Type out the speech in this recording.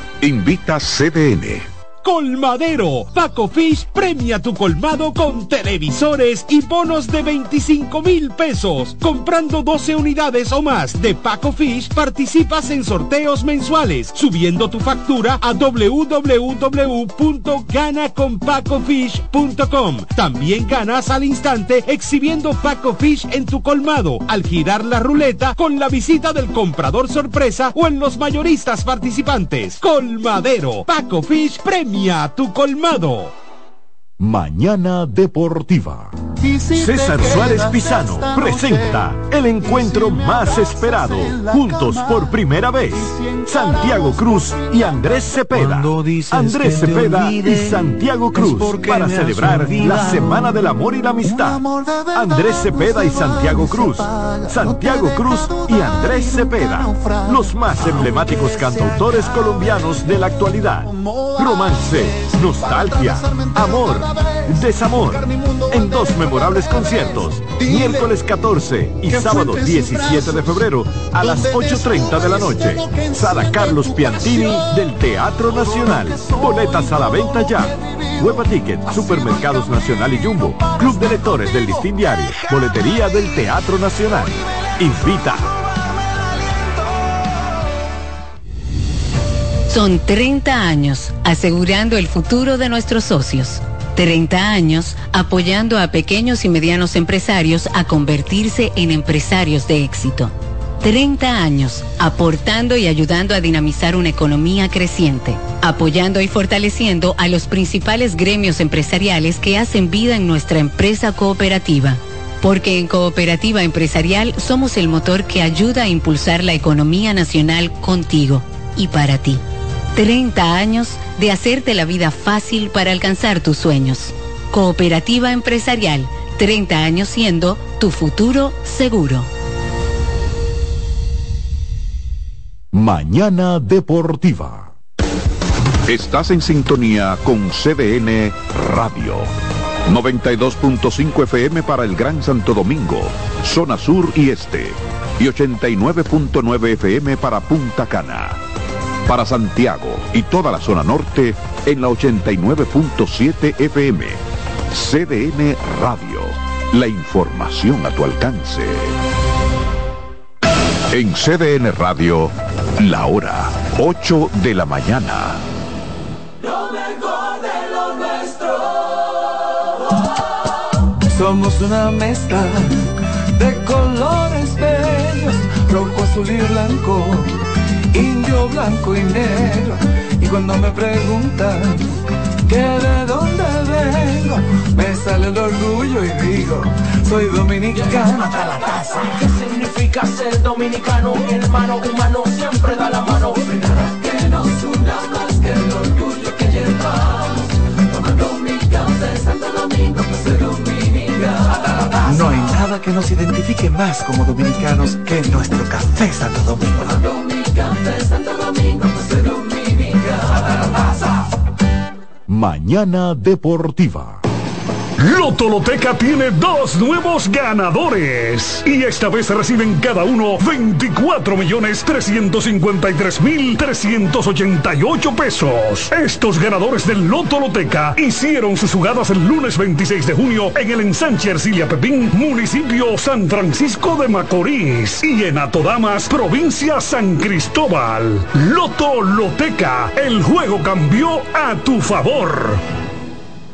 Invita CDN. Colmadero. Paco Fish premia tu colmado con televisores y bonos de 25 mil pesos. Comprando 12 unidades o más de Paco Fish, participas en sorteos mensuales, subiendo tu factura a www.ganaconpacofish.com. También ganas al instante exhibiendo Paco Fish en tu colmado al girar la ruleta con la visita del comprador sorpresa o en los mayoristas participantes. Colmadero. Paco Fish premia a tu colmado. Mañana Deportiva. César Suárez Pisano presenta el encuentro más esperado, juntos por primera vez, Santiago Cruz y Andrés Cepeda. Andrés Cepeda y Santiago Cruz para celebrar la Semana del Amor y la Amistad. Andrés Cepeda y Santiago Cruz. Santiago Cruz y Andrés Cepeda. Los más emblemáticos cantautores colombianos de la actualidad. Romance, nostalgia, amor, desamor. En dos memorables conciertos, miércoles 14 y sábado 17 de febrero a las 8.30 de la noche. Sala Carlos Piantini del Teatro Nacional. Boletas a la venta ya. Hueva Ticket, Supermercados Nacional y Jumbo, Club de Lectores del Listín Diario, Boletería del Teatro Nacional. Invita. Son 30 años asegurando el futuro de nuestros socios. 30 años apoyando a pequeños y medianos empresarios a convertirse en empresarios de éxito. 30 años aportando y ayudando a dinamizar una economía creciente, apoyando y fortaleciendo a los principales gremios empresariales que hacen vida en nuestra empresa cooperativa. Porque en Cooperativa Empresarial somos el motor que ayuda a impulsar la economía nacional contigo y para ti. 30 años de hacerte la vida fácil para alcanzar tus sueños. Cooperativa empresarial, 30 años siendo tu futuro seguro. Mañana Deportiva. Estás en sintonía con CDN Radio. 92.5 FM para el Gran Santo Domingo, zona sur y este. Y 89.9 FM para Punta Cana. Para Santiago y toda la zona norte en la 89.7 FM. CDN Radio. La información a tu alcance. En CDN Radio, la hora 8 de la mañana. Lo mejor de lo nuestro. Somos una mezcla de colores bellos, rojo, azul y blanco, indio, blanco y negro. Y cuando me preguntan que de dónde vengo, me sale el orgullo y digo, soy dominicano hasta la casa. ¿Qué significa ser dominicano? Mi hermano humano siempre da la mano. que nos una más que el orgullo que llevamos. Tomando mi café Santo Domingo, pues soy dominicano. No hay nada que nos identifique más como dominicanos que nuestro café Santo Domingo. Mañana Deportiva. Loto Loteca tiene dos nuevos ganadores. Y esta vez reciben cada uno 24 millones 353 mil 388 pesos. Estos ganadores del Loto Loteca hicieron sus jugadas el lunes 26 de junio en el ensanche Ercilia Pepín, municipio San Francisco de Macorís. Y en Atodamas, provincia San Cristóbal. Loto Loteca, el juego cambió a tu favor.